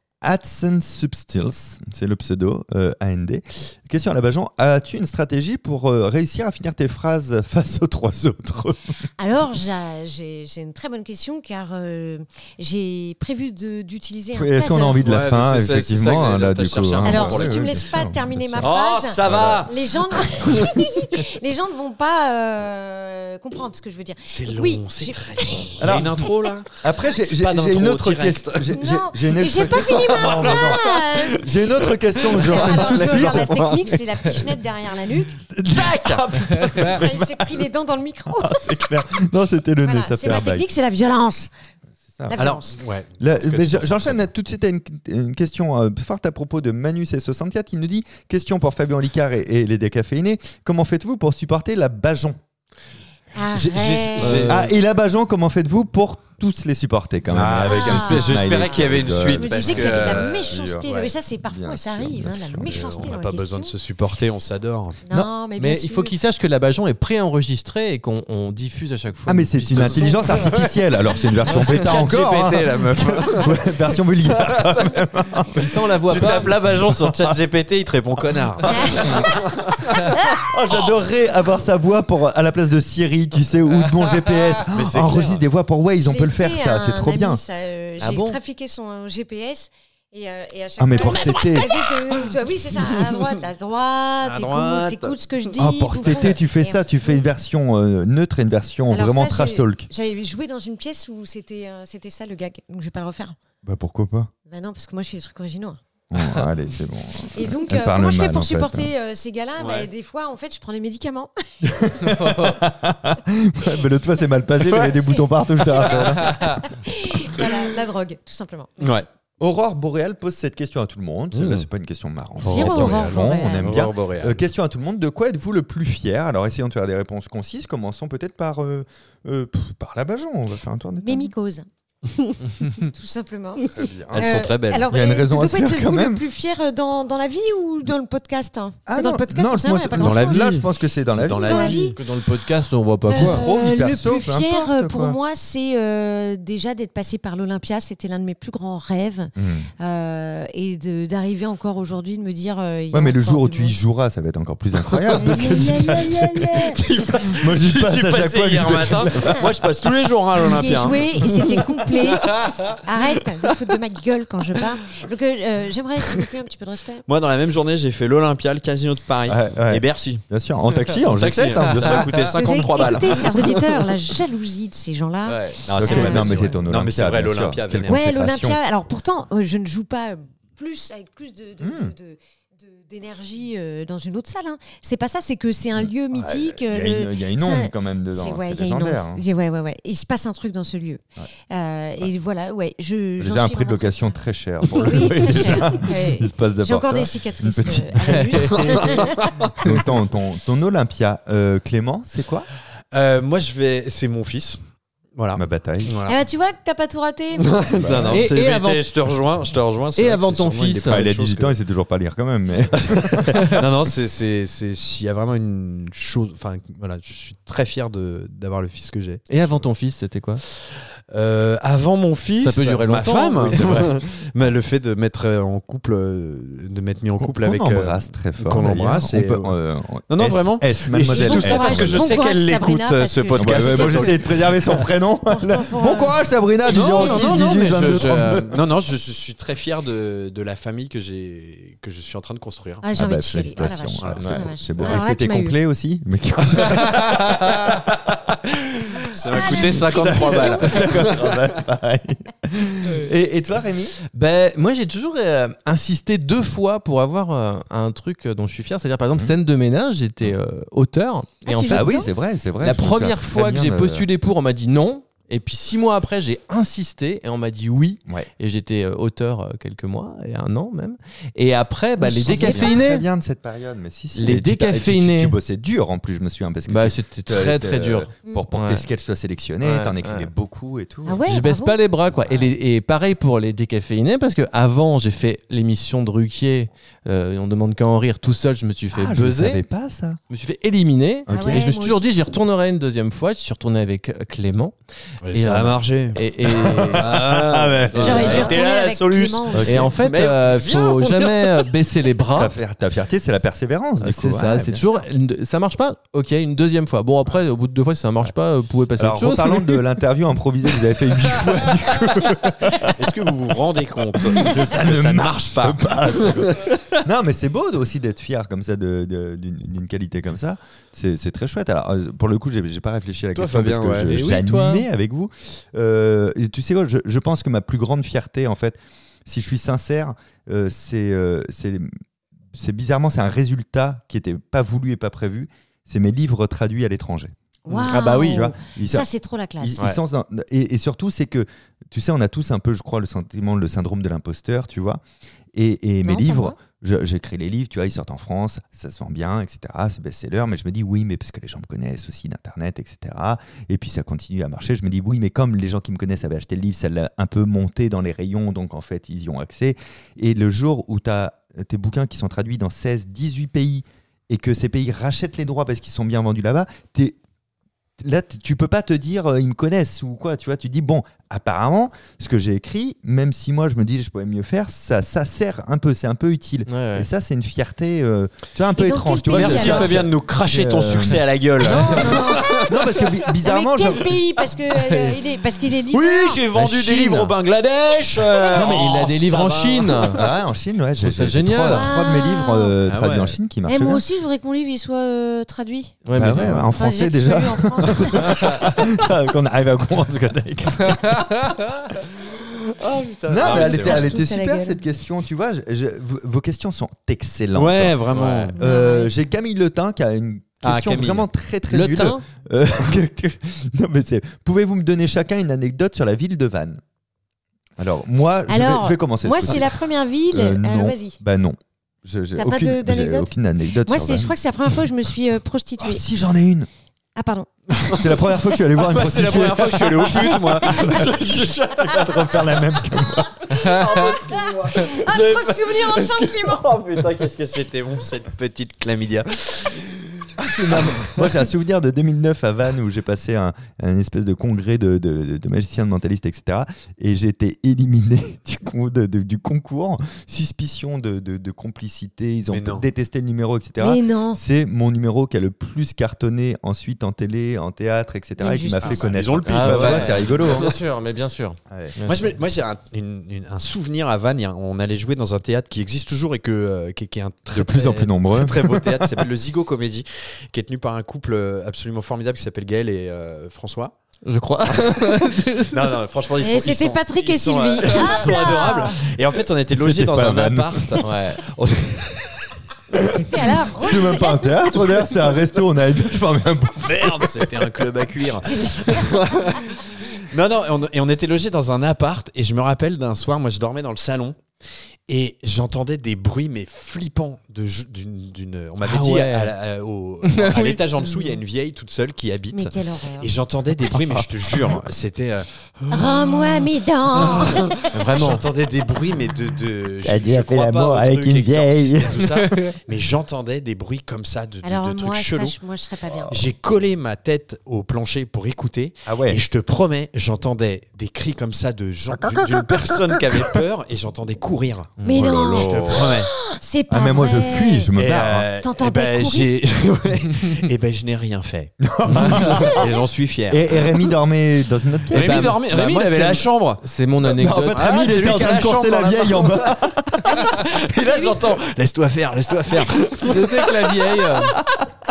AdSense Substils. C'est le pseudo euh, AND. Question à la Bajon. As-tu une stratégie pour euh, réussir à finir tes phrases face aux trois autres Alors, j'a- j'ai j'ai une très bonne question car euh, j'ai prévu de- d'utiliser un Est-ce qu'on a taser. envie de la Ouais, fin mais c'est ça- c'est ça que Effectivement, j'allais hein, là, dire, du t'as coup. cherché un hein. moment hein. Alors, pour si le tu me coup. laisses bien pas sûr, terminer bien ma sûr. Oh, phrase, ça va les gens, ne... les gens ne vont pas euh, comprendre ce que je veux dire. C'est long, Oui, c'est j'ai- très long. Alors- Alors, une intro là Après, j'ai j'ai- pas j'ai une d'intro autre question. direct. J'ai- j'ai- Non, J'ai une et j'ai autre pas fini ma Non, non, non. phrase. J'ai une autre question que j'enchaîne Ah, Alors, tout de je veux suite. dire, la technique, c'est la pichenette derrière la nuque. Tac Il s'est pris les dents dans le micro. C'est clair. Non, c'était le Voilà, nez, ça c'est fait ma un bail. technique, c'est la violence. ça. La Alors, violence. ouais. Là, Parce que ben, tu penses J'enchaîne tout de suite à une, une question euh, forte à propos de Manus et 64. Il nous dit question pour Fabien Licard et, et les décaféinés. Comment faites-vous pour supporter la Bajon j'ai- Arrête. j'ai- Ah et la Bajon, comment faites-vous pour tous les supporter quand même Ah, avec un petit espèce- smiley. j'espérais qu'il y avait une Euh, suite. Je me parce disais qu'il y avait de la que- méchanceté. Ouais. Mais ça, c'est parfois, Bien ça sûr, arrive, bien hein, la sûr. méchanceté. On dans n'a la pas question. besoin de se supporter, on s'adore. Non, mais, Eh bien Mais il sûr. faut qu'ils sachent que la Bajon est préenregistrée et qu'on on diffuse à chaque fois. Ah mais c'est piste une son. intelligence artificielle. Alors c'est une version bêta Chat encore. hein. GPT, la meuf. Ouais, version vulgaire. Ça, on la voit tu pas. Ah, tapes la Bajon sur chat GPT, il te répond connard. Ah, Oh, J'adorerais avoir sa voix pour à la place de Siri, tu sais, ou de mon GPS. Mais c'est Oh, Enregistre clair. des voix pour Waze, on Je peut le l'ai faire fait ça, à c'est un trop ami, bien. ça, euh, Ah J'ai bon trafiqué son euh, GPS. Et, euh, et à chaque Ah mais fois, pour il cet m'a- été. il dit, euh, oui, c'est ça, à droite, à droite, À écoute, droite. écoute ce que je dis. Ah, pour cet bouffon. été, tu fais Et- ça, tu fais une version euh, neutre et une version Alors vraiment ça, trash j'ai- talk. euh, J'avais joué dans une pièce où c'était euh, c'était ça le gag, donc je vais pas le refaire. Bah pourquoi pas Bah non, parce que moi je fais des trucs originaux. Allez, c'est bon. Et donc, Elle euh, parle comment je fais mal, en pour fait, hein. supporter euh, ces gars-là Bah, Ouais. Des fois, en fait, je prends des médicaments. Mais l'autre fois, c'est mal passé, il y avait des c'est- boutons partout, je te rappelle. voilà, la drogue, tout simplement. Ouais. Aurore Boréal pose cette question à tout le monde. Celle-là, Mmh. c'est pas une question marrante. Zéro C'est une question Aurore de fond, on Boréal. aime bien. Aurore boréale. Euh, question à tout le monde, de quoi êtes-vous le plus fier Alors essayons de faire des réponses concises, commençons peut-être par, euh, euh, pff, par la Bajon, on va faire un tour de table. Mes mycoses. tout simplement. Elles sont très belles. Alors, Il y a une euh, raison de à quoi se faire, êtes-vous quand le même. plus fier euh, dans, dans la vie ou dans le podcast hein Parce Ah que dans non, le podcast, non, comme ça, moi, il y a pas c'est- dans la grand-chose. vie, là, je pense que c'est dans la Dans vie. la Dans la vie. vie. Que dans le podcast, on voit pas Euh, quoi. Pro, vie, perso, le plus peu fier importe, euh, pour quoi. moi, c'est euh, déjà d'être passé par l'Olympia. C'était l'un de mes plus grands rêves. Mmh. Euh, et de- d'arriver encore aujourd'hui, de me dire. euh, il y Ouais, a mais le encore jour où du tu y monde. joueras, ça va être encore plus incroyable. parce que Yeah, yeah, yeah, yeah. moi, j'y Je passe suis à chaque passé fois que hier je- matin. Moi, je passe tous les jours hein, à J'y ai l'Olympia. hein. joué et c'était complet. Arrête de te foutre de ma gueule quand je parle. Donc euh, euh, j'aimerais, s'il vous plaît, un petit peu de respect. Moi, dans la même journée, j'ai fait l'Olympia, le Casino de Paris Ouais, ouais. et Bercy. Bien sûr, en taxi, en Eh Taxi, G7, hein, bien Ça sûr. a coûté Vous avez- 53 balles. Écoutez, chers auditeurs, la jalousie de ces gens-là. Ouais. Non, Ok, c'est vrai, non, mais c'est c'est vrai. ton Non, mais c'est vrai, Olympia, bien sûr. l'Olympia, Quelle vénère. con- Ouais, Concentration. l'Olympia. Alors pourtant, euh, je ne joue pas euh, plus avec plus de. de- Hmm. de- de- de- d'énergie euh, dans une autre salle. hein. C'est pas ça, c'est que c'est un lieu mythique. Il y a euh, le- une- il y a une ça- onde quand même dedans. C'est ouais, C'est il y a une légendaire. onde. hein. C'est- ouais, ouais, ouais. Il se passe un truc dans ce lieu. Euh, Et voilà, ouais. Je, J'ai j'en déjà un suis prix de vraiment très location fière. très cher. Pour le Oui, coup, très déjà. cher. Ouais. Il se passe d'abord. J'ai encore ça. des cicatrices Une petite- euh, à la nuque. Donc, ton, ton- ton Olympia, euh, Clément, c'est quoi Ah, Euh, Moi, je vais. C'est mon fils. Voilà. ma bataille. Voilà. Eh ben, tu vois que t'as pas tout raté. Non, non, Bah, Et- c'est- et mais avant- t'es- je te rejoins, je te rejoins. c'est Et vrai que avant c'est ton sûrement une des fils. euh, premières Ah, il a choses 18 que- ans, il sait toujours pas lire quand même. Mais... non, non, c'est c'est c'est s'il y a vraiment une chose. Enfin, voilà, je suis très fier de d'avoir le fils que j'ai. Et avant ton fils, c'était quoi Euh, avant mon fils, Ça peut durer ma longtemps, hein. femme, oui, c'est vrai. mais Bah, le fait de mettre en couple, euh, de m'être mis en couple Qu'on avec. euh, embrasse très fort. qu'on d'ailleurs. embrasse On et- peut, euh, on- Non, non, S- vraiment. S, Mais je dis mademoiselle. tout ça S. parce que je Bon sais courage, qu'elle l'écoute Sabrina, euh, parce ce que- euh, Ah bah, podcast. ouais, moi, j'essayais de préserver son prénom. Bon courage Ah, Sabrina du 06 Non, non, non, 18 mais je- 22 je- 32. non, non, je suis très fier de, de la famille que j'ai que je suis en train de construire. Ah, j'ai Ah envie bah, de chialer. Ah, la vache. félicitations. Ah, Ouais, la c'est- vache. C'est beau. Alors Et là, c'était tu m'as eu. complet aussi. Mais qui- Ça m'a coûté 53 balles. et, et toi Rémi Ben, moi, j'ai toujours euh, insisté deux fois pour avoir euh, un truc euh, dont je suis fier. C'est-à-dire, par exemple, scène de ménage, j'étais euh, auteur. Ah, tu joues Ah oui, dedans c'est vrai, c'est vrai. la je me souviens première très fois que bien j'ai de- postulé pour, on m'a dit non. Et puis six mois après, j'ai insisté et on m'a dit oui. Ouais. Et j'étais euh, auteur euh, quelques mois et un an même. Et après, bah, Mais les je souviens Très décaféinés. bien de cette période, mais si, si. Les Et tu t'as- et tu- décaféinés. Tu, tu bossais dur en plus, je me souviens, parce que Bah, tu- c'était t'as- très t'as- très dur. euh, Pour, pour Ouais. tes sketchs soient sélectionnés, Ouais, t'en écrivais ouais. beaucoup et tout. Ah ouais, je baisse bravo. pas les bras quoi. Et, les- et pareil pour les décaféinés parce que avant j'ai fait l'émission de Ruquier, euh, on demande qu'à en rire tout seul, je me suis fait Ah, je buzzer, savais pas ça. je me suis fait éliminer. Ah Ok. ouais, et je me suis moi toujours aussi. dit j'y retournerai une deuxième fois, je suis retourné avec euh, Clément Et euh, ça on- a marché. et, et, Ah ouais. J'aurais dû T'es retourner là, avec Solus. Clément Ok. aussi. et en fait Mais euh, viens, faut on jamais euh, baisser les bras. Ta, fier- ta fierté, c'est la persévérance. du Ah, C'est coup. ça, Ouais, c'est bien toujours une de- ça marche pas. OK, une deuxième fois. Bon après au bout de deux fois si ça marche pas, vous pouvez passer à Alors, autre chose. parlant de l'interview improvisée que vous avez fait 8 fois, Est-ce que vous vous rendez compte que ça ne marche pas non, mais c'est beau de- aussi d'être fier comme ça de- de- d'une d'une qualité comme ça. C'est c'est très chouette. Alors, euh, pour le coup, j'ai j'ai pas réfléchi à la Toi, question Fabien, parce que ouais. je- Eh oui, j'animais toi. avec vous. Euh, et tu sais quoi je, je pense que ma plus grande fierté, en fait, si je suis sincère, euh, c'est euh, c'est c'est bizarrement c'est un résultat qui était pas voulu et pas prévu. C'est mes livres traduits à l'étranger. Waouh. Ah bah oui, tu vois. Ils Ça, c'est trop la classe. Ils- ils sont dans- et, et surtout, c'est que, tu sais, on a tous un peu, je crois, le sentiment, le syndrome de l'imposteur, tu vois. Et, et Non, mes pas livres, moi. je- j'écris les livres, tu vois, ils sortent en France, ça se vend bien, etc. C'est best-seller, mais je me dis oui, mais parce que les gens me connaissent aussi d'Internet, etc. Et puis ça continue à marcher. Je me dis oui, mais comme les gens qui me connaissent avaient acheté le livre, ça l'a un peu monté dans les rayons, donc en fait, ils y ont accès. Et le jour où tu as tes bouquins qui sont traduits dans 16, 18 pays et que ces pays rachètent les droits parce qu'ils sont bien vendus là-bas, t'es- Là, t- tu peux pas te dire euh, ils me connaissent ou quoi, tu vois. Tu dis bon, apparemment, ce que j'ai écrit, même si moi je me dis je pourrais mieux faire, ça, ça sert un peu, c'est un peu utile. Ouais, ouais. Et ça, c'est une fierté, euh, tu vois, un peu dans étrange. quel Tu vois, pays, je- Merci alors Fabien de nous cracher ton Euh, succès à la gueule. Ah, non, parce que bi- Avec bizarrement, quel je- pays Parce que euh, il est parce qu'il est leader. Oui, j'ai vendu des Chine. livres au Bangladesh. euh, Non mais il a oh, des livres ça en va. Chine. Ah ouais, en Chine, ouais, j'ai trouve ça j'ai génial. trois, trois de mes livres euh, Ah traduits ouais. en Chine qui Eh, marchent moi bien. aussi, je voudrais que mon livre il soit euh, traduit. Ouais, Bah mais- ouais, en Enfin, français qu'il soit déjà, Ah, lu en France. qu'on arrive à comprendre ce que t'as écrit. Non, Ah, mais c'est elle était, vrai. elle était Tous à la super gueule. cette question, tu vois. je- je- vos- vos questions sont excellentes. hein. Ouais, vraiment. Euh, J'ai Camille Le Tin qui a une Ah, question Camille. vraiment très très le nulle. teint Euh, non, mais c'est. Pouvez-vous me donner chacun une anecdote sur la ville de Vannes Alors moi, je, Alors, vais, je vais commencer. Moi, ce c'est coup-ci. la première ville. Euh, Alors, non. vas-y. Bah non. Je- j'ai T'as pas aucune- de- d'anecdote j'ai aucune anecdote Moi, sur c'est, je Vannes. crois que c'est la première fois que je me suis euh, Oh, prostituée. si j'en ai une. Ah, pardon. C'est la première fois que je suis allé voir une Moi, c'est la prostituée. première fois que je suis allé au but, moi. Tu vas te refaire la même que moi. Ah, trop de souvenirs ensemble, Clément Oh putain, qu'est-ce que c'était bon cette petite chlamydia. Moi, j'ai un souvenir de 2009 à Vannes où j'ai passé un, un espèce de congrès de, de, de magiciens, de mentalistes, etc. Et j'ai été éliminé du, con- de- de- du concours. Suspicion de, de- de complicité. Ils Mais non. ont détesté le numéro, etc. Mais non. C'est mon numéro qui a le plus cartonné ensuite en télé, en théâtre, etc. Mais et qui m'a juste- fait Ah, connaître. ils ont le pif, Ah, ouais. voilà, c'est rigolo. hein. Bien sûr, mais bien sûr. Moi, je me- moi, j'ai un, une- une- un souvenir à Vannes. il y a un- On allait jouer dans un théâtre qui existe toujours et que, euh, qui, qui est un très, De plus en plus très- nombreux. très beau théâtre qui s'appelle le Zigo Comédie, qui est tenu par un couple euh, absolument formidable qui s'appelle Gaël et euh, François. Je crois. Non, non, franchement, ils sont. Et ils c'était sont- Patrick ils et sont, Sylvie. Ah, euh, ils sont adorables. Et en fait, on était logés C'était dans pas un Vannes. appart. Ouais. Et alors, C'était même pas un théâtre, d'ailleurs, c'était un resto. On avait bien, je m'en un Merde, c'était un club à cuire. non, non, et on, et on était logés dans un appart. Et je me rappelle d'un soir, moi, je dormais dans le salon. Et j'entendais des bruits, mais flippants. De, ju- d'une, d'une- on m'avait Ah dit ouais. à, la- à- au- à l'étage en dessous, il y a une vieille toute seule qui habite. Mais quelle horreur. Et j'entendais des bruits, mais je te jure, c'était. euh, Rends-moi mes dents. Vraiment. J'entendais des bruits, mais de. de Ah T'as je- dû je appeler crois la pas mort au avec truc une vieille. exorciste et tout ça, mais j'entendais des bruits comme ça, de, de- de Alors trucs moi, ça, chelous. je- moi, je serais pas bien. J'ai collé ma tête au plancher pour écouter. Ah ouais. Et je te promets, j'entendais des cris comme ça de gens, d'une d'une personne qui avait peur et j'entendais courir. Mais Oh non, là là. Je te promets. c'est pas Ah, mais moi, je vrai. fuis, je me Et, barre. hein. euh, T'entendais et ben, courir j'ai- Ouais. Et ben, je n'ai rien fait. et j'en suis fier. Et, et Rémi dormait dans une autre pièce. Rémi Bah, dormait- bah, Rémi, moi, il c'est avait la la chambre. C'est mon Non, Bah, en anecdote. Ah, fait, Rémi, il Ah, c'est était lui en qui a train la de corser chambre la dans la vieille en bas. Et là, j'entends Laisse-toi faire, Ah. laisse-toi faire. C'était que la vieille. euh,